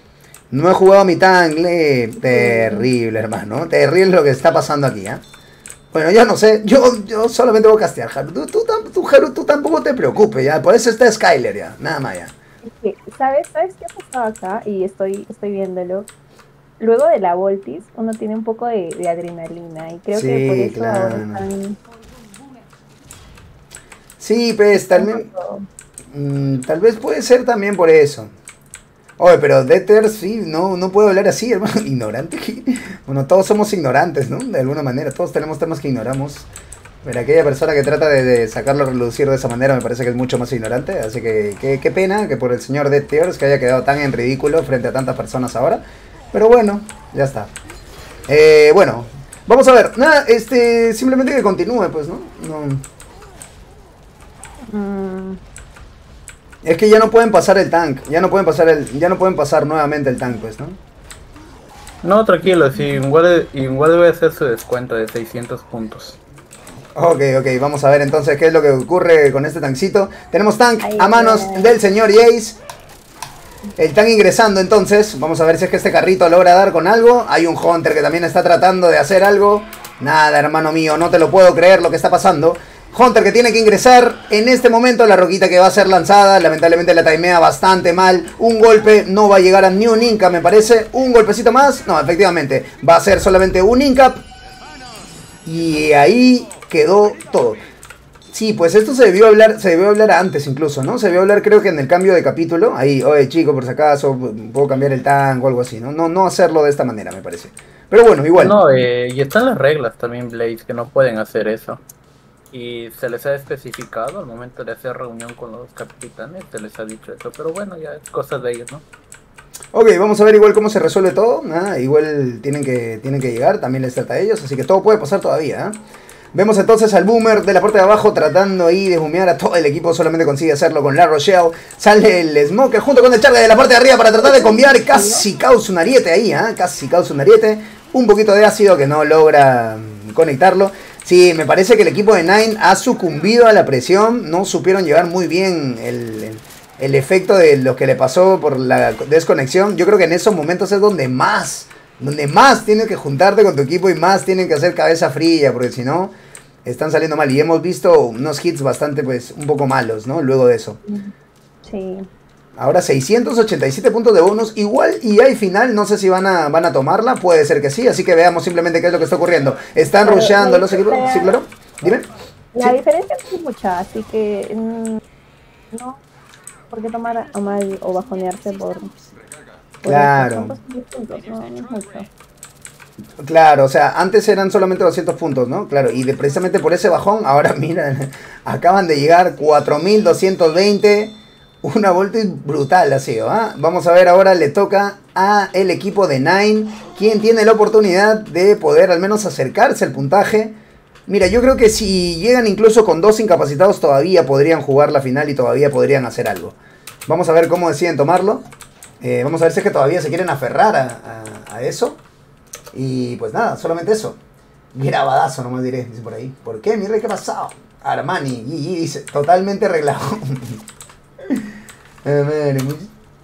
No he jugado a mi tank, le. Terrible, hermano. Terrible lo que está pasando aquí, ¿ah? Bueno, yo no sé, yo, yo solamente voy a castear, Haru. Tú, tú, tú, Haru, tú tampoco te preocupes, ya. Por eso está Skyler, ya. Nada más, ya. ¿Sabes, ¿Sabes qué ha pasado acá? Y estoy, estoy viéndolo. Luego de la Voltis, uno tiene un poco de, de adrenalina y creo Sí, que por eso ahora claro. están Sí, pues, también. mm, tal vez puede ser también por eso. Oye, pero Deter, sí, no, no puedo hablar así, hermano. Ignorante. Bueno, todos somos ignorantes, ¿no? De alguna manera, todos tenemos temas que ignoramos. Pero aquella persona que trata de, de sacarlo a relucir de esa manera me parece que es mucho más ignorante. Así que qué, pena que por el señor Dead Tears que haya quedado tan en ridículo frente a tantas personas ahora. Pero bueno, ya está. Eh, bueno, vamos a ver. Nada, este, simplemente que continúe, pues, ¿no? No. Mm, Es que ya no pueden pasar el tank, ya no pueden pasar el, ya no pueden pasar nuevamente el tank, pues, ¿no? No, tranquilo, sí, igual, igual a hacer su descuento de 600 puntos. Ok, ok, vamos a ver entonces qué es lo que ocurre con este tankcito. Tenemos tank a manos del señor Jace. El tank ingresando entonces, vamos a ver si es que este carrito logra dar con algo. Hay un Hunter que también está tratando de hacer algo. Nada, hermano mío, no te lo puedo creer lo que está pasando. Hunter que tiene que ingresar en este momento la roquita que va a ser lanzada. Lamentablemente la timea bastante mal. Un golpe no va a llegar a ni un Inca, me parece. Un golpecito más. No, efectivamente. Va a ser solamente un Incap. Y ahí quedó todo. Sí, pues esto se debió hablar, se debió hablar antes incluso, ¿no? Se debió hablar creo que en el cambio de capítulo, ahí, oye chico, por si acaso, puedo cambiar el tango o algo así, ¿no? No, no hacerlo de esta manera, me parece. Pero bueno, igual. No, eh, y están las reglas también, Blaze, que no pueden hacer eso. Y se les ha especificado al momento de hacer reunión con los capitanes, se les ha dicho eso, pero bueno, ya es cosa de ellos, ¿no? Ok, vamos a ver igual cómo se resuelve todo. Igual tienen que, tienen que llegar, también les trata a ellos, así que todo puede pasar todavía. ¿ah? Vemos entonces al Boomer de la parte de abajo tratando ahí de humear a todo el equipo. Solamente consigue hacerlo con La Rochelle. Sale el Smoker junto con el Charlie de la parte de arriba para tratar de conviar. Casi causa un ariete ahí, ¿eh? Casi causa un ariete. Un poquito de ácido que no logra conectarlo. Sí, me parece que el equipo de Nine ha sucumbido a la presión. No supieron llevar muy bien el, el efecto de lo que le pasó por la desconexión. Yo creo que en esos momentos es donde más, donde más tienes que juntarte con tu equipo y más tienen que hacer cabeza fría, porque si no, están saliendo mal. Y hemos visto unos hits bastante, pues, un poco malos, ¿no? Luego de eso. Sí. Ahora 687 puntos de bonus. Igual y hay final. No sé si van a, van a tomarla. Puede ser que sí. Así que veamos simplemente qué es lo que está ocurriendo. Están rusheando los equipos. Sí, claro. Dime. La diferencia es mucha. Así que. Mm, no. ¿Por qué tomar a mal o bajonearse por. claro. Puntos, no, no mucho. Claro, o sea, antes eran solamente 200 puntos, ¿no? Claro, y de, precisamente por ese bajón, ahora miren, acaban de llegar 4220, una vuelta brutal ha sido, ¿ah? Vamos a ver, ahora le toca a el equipo de Nine, quien tiene la oportunidad de poder al menos acercarse al puntaje. Mira, yo creo que si llegan incluso con dos incapacitados todavía podrían jugar la final y todavía podrían hacer algo. Vamos a ver cómo deciden tomarlo. Eh, vamos a ver si es que todavía se quieren aferrar a eso. Y pues nada, solamente eso. Grabadazo, no me diré, dice por ahí. ¿Por qué, mi rey? ¿Qué pasado? Armani, y, dice, totalmente arreglado. Eh,